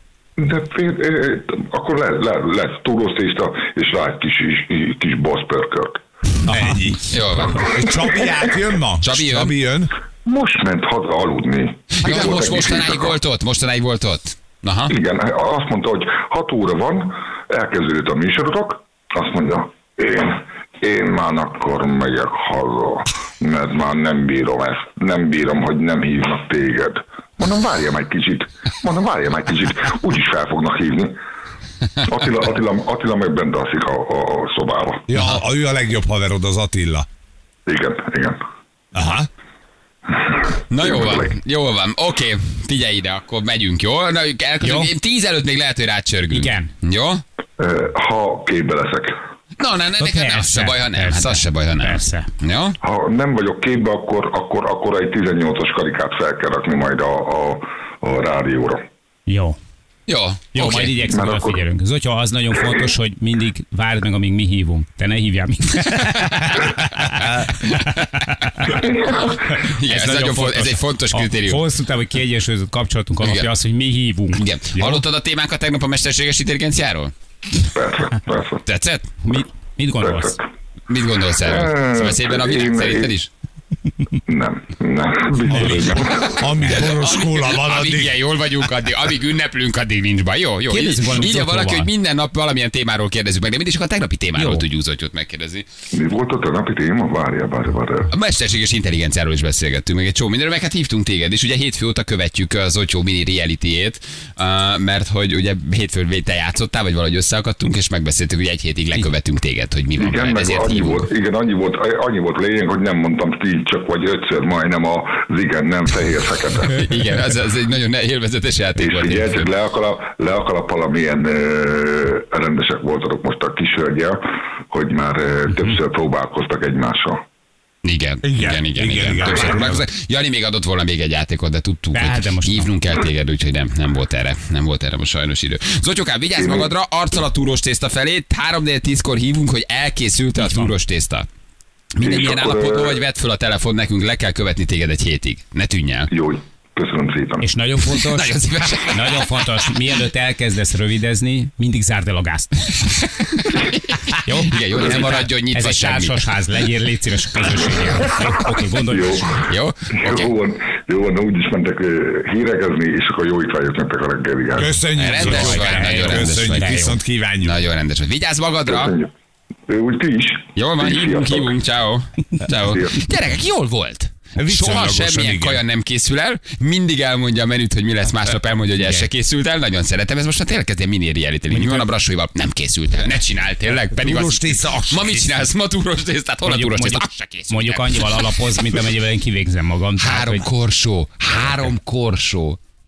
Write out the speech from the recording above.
De fél, ö, ö, akkor le, le, lesz túrós tészta, és rá egy kis, kis, kis baszpörkört. Ennyi. Jó van. Csabi átjön ma? Csabi jön. Csabi jön. Most ment haza aludni. Jó, Itt volt Hát most, egy kis mostanáig éjszaka. volt ott, mostanáig volt ott. Aha. Igen, azt mondta, hogy 6 óra van, elkezdődött a műsorotok, azt mondja, én, én már akkor megyek haza, mert már nem bírom ezt, nem bírom, hogy nem hívnak téged. Mondom, várjam egy kicsit, mondom, várjam egy kicsit, úgyis fel fognak hívni. Attila, Attila, Attila meg bent alszik a, a, a szobába. Ja, a, ő a legjobb haverod, az Attila. Igen, igen. Aha. Na jó van, jó van. Oké, figyelj ide, akkor megyünk, jó? Na, elkezdünk. Én tíz előtt még lehet, hogy rácsörgünk. Igen. Jó? Ö, Ha képbe leszek, Na, ne, ne, neked nem, az persze, se baj, ha nem. Hát persze. az se baj, ha nem. Persze. Jó? ha nem vagyok képbe, akkor, akkor, akkor egy 18-as karikát fel kell rakni majd a, a, a rádióra. Jó. Jó, Jó, okay. majd oké. igyekszünk, Már oda akkor- figyelünk. Zotya, az nagyon fontos, hogy mindig várd meg, amíg mi hívunk. Te ne hívjál minket. Igen, ez, nagyon fo- ez egy fontos kritérium. A hosszú távú kiegyensúlyozott kapcsolatunk alapja Igen. az, hogy mi hívunk. Igen. Jó? Hallottad a témákat tegnap a mesterséges intelligenciáról? Persze, persze. Tetszett? Mit, mit gondolsz? persze. Mit gondolsz erről? Ö, Szóval szépen a világ én- szerinted is? Nem, nem. Biztos, hogy nem. Amíg koroskóla van, Amíg addig ilyen jól vagyunk, addig, amíg ünneplünk, addig nincs baj. Jó, jó. Kérdezzük Így, valamit így Zottóval. valaki, hogy minden nap valamilyen témáról kérdezzük meg, de mindig csak a tegnapi témáról Jó. tudjuk Zotyót megkérdezni. Mi volt ott a napi téma? Várjál, várjál, várjál. A mesterséges intelligenciáról is beszélgettünk, meg egy csomó mindenről, meg hát hívtunk téged, és ugye hétfő óta követjük az Zotyó mini reality-ét, ah, mert hogy ugye hétfőn te játszottál, vagy valahogy összeakadtunk, és megbeszéltük, hogy egy hétig lekövetünk téged, hogy mi van. Igen, veled, meg ezért annyi hívunk. volt, igen, annyi volt, annyi volt lényeg, hogy nem mondtam ti csak vagy ötször majdnem az igen, nem fehér-fekete. Igen, az, az egy nagyon ne- élvezetes játék És volt. figyelj, csak hétfőn. le, akala, le akalappal, amilyen ö, rendesek voltatok most a kis hölgyel, hogy már Mhm. ö, többször próbálkoztak egymással. Igen, igen, igen, igen. igen, igen, igen. igen. Jani még adott volna még egy játékot, de tudtuk, De hát, hogy de most hívnunk kell téged, úgyhogy nem, nem volt erre. Nem volt erre most sajnos idő. Zotyokám, vigyázz magadra, arccal a túrós tészta felé, 3 4 10 kor hívunk, hogy elkészült a túrós tészta. Minden És ilyen akkor, állapotban ö, vagy, vedd fel a telefon nekünk, le kell követni téged egy hétig. Ne tűnj el. Jó, köszönöm szépen. És nagyon fontos, Nagyon szívesen. nagyon fontos, mielőtt elkezdesz rövidezni, mindig zárd el a gázt. Jó? Igen, jó, Ez nem egy- maradjon nyitva Ez egy semmi. társasház, legyél légy szíves a közösségében. Jó? Oké, gondolj. Jó. Jó? Oké. Jó, van, jó van, úgyis mentek ö, hírekezni, és akkor jó étvágyat nektek a reggelig. köszönjük. Rendes Zoli. vagy, nagyon rendes Köszönjük, vagy. viszont kívánjuk. Nagyon rendes vagy. Vigyázz magadra! Köszönjük. Ö, Úgy ti is. Jól van, Ti is, hívunk, sziasztok. hívunk, ciao. ciao. Sziasztok. Gyerekek, jól volt. Soha Viszonylagosan, semmilyen igen. kaja nem készül el, mindig elmondja a menüt, hogy mi lesz, másnap elmondja, hogy el se készült el, nagyon szeretem, ez most már tényleg kezd egy mini reality lenni. Mi van a brassóival? Nem készült el, ne csinál tényleg, pedig Túrós az... tészta, az se Ma mit készült. csinálsz? Ma túrós tésztát, hol a túrós tésztát? Az se készült mondjuk el. annyival alapoz, mint amennyivel én kivégzem magam. Tehát, Három hogy- korsó, három korsó.